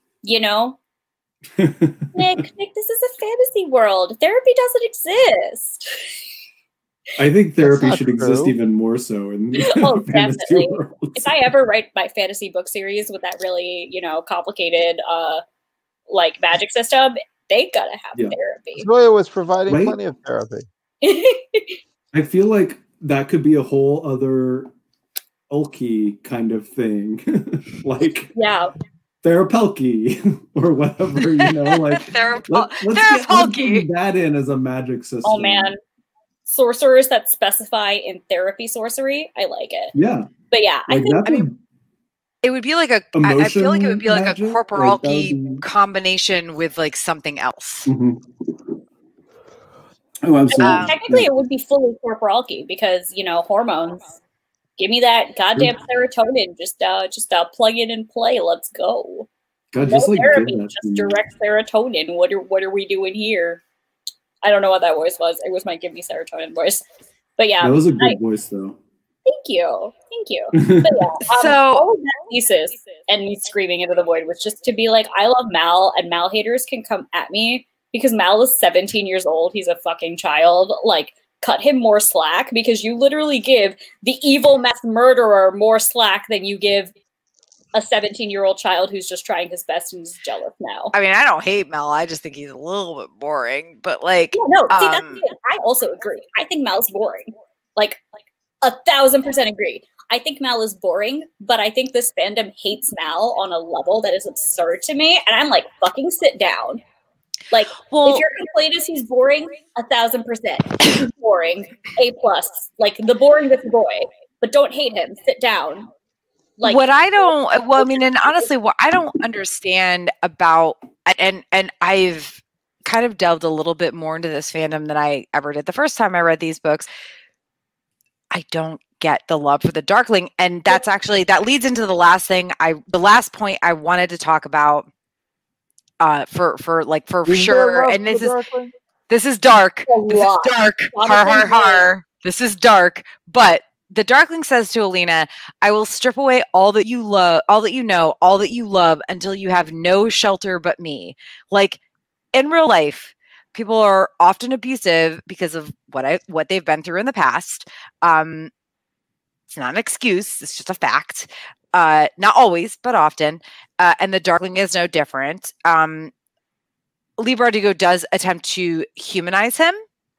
you know, Nick, Nick, this is a fantasy world. Therapy doesn't exist. i think therapy not should exist even more so in Oh, fantasy definitely. worlds. If I ever write my fantasy book series with that really, you know, complicated uh like magic system, they gotta have Yeah. therapy. Zoya was providing Right? plenty of therapy. I feel like that could be a whole other Ulky kind of thing, like yeah. Therapelky or whatever, you know, like Therapel- let, us get let's Therapelky. bring that in as a magic system. Oh man. Sorcerers that specify in therapy sorcery, I like it. yeah, But yeah, I think I mean, It would be like a. I, I feel like it would be like Emotion a magic? Like, that corporalki be- combination with like something else. Mhm. Oh, absolutely. Um, technically Yeah. it would be fully corporalki because, you know, hormones. Give me that goddamn serotonin. Just uh just uh plug in and play. Let's go. God, No just like therapy, give just direct serotonin. What are what are we doing here? I don't know what that voice was. It was my give me serotonin voice. But yeah, That was a good I- voice, though. thank you. Thank you. But yeah, um, So- all of that thesis and me screaming into the void was just to be like, I love Mal, and Mal haters can come at me because Mal is 17 years old. He's a fucking child. Like, cut him more slack because you literally give the evil meth murderer more slack than you give a 17 year old child who's just trying his best and is jealous now. I mean, I don't hate Mel. I just think he's a little bit boring. But like, Yeah, no, see, that's Um, the. I also agree. I think Mel's boring. Like, like a thousand percent agree. I think Mal is boring, but I think this fandom hates Mal on a level that is absurd to me. And I'm like, fucking sit down. Like, well, if your complaint is he's boring, a thousand percent. Boring. A plus. Like the boring with boy. But don't hate him. Sit down. Like what I don't, well, I mean, and honestly, what I don't understand about, and and I've kind of delved a little bit more into this fandom than I ever did the first time I read these books. I don't get the love for the darkling and that's actually that leads into the last thing i the last point i wanted to talk about uh for for like for Is sure and this is Darkling? this is dark. This is dark. Har har har. This is dark but the darkling says to alina i will strip away all that you love all that you know all that you love until you have no shelter but me. Like in real life people are often abusive because of what i what they've been through in the past. Um it's not an excuse it's just a fact. Uh not always but often. Uh, and the darkling is no different. Um bardugo does attempt to humanize him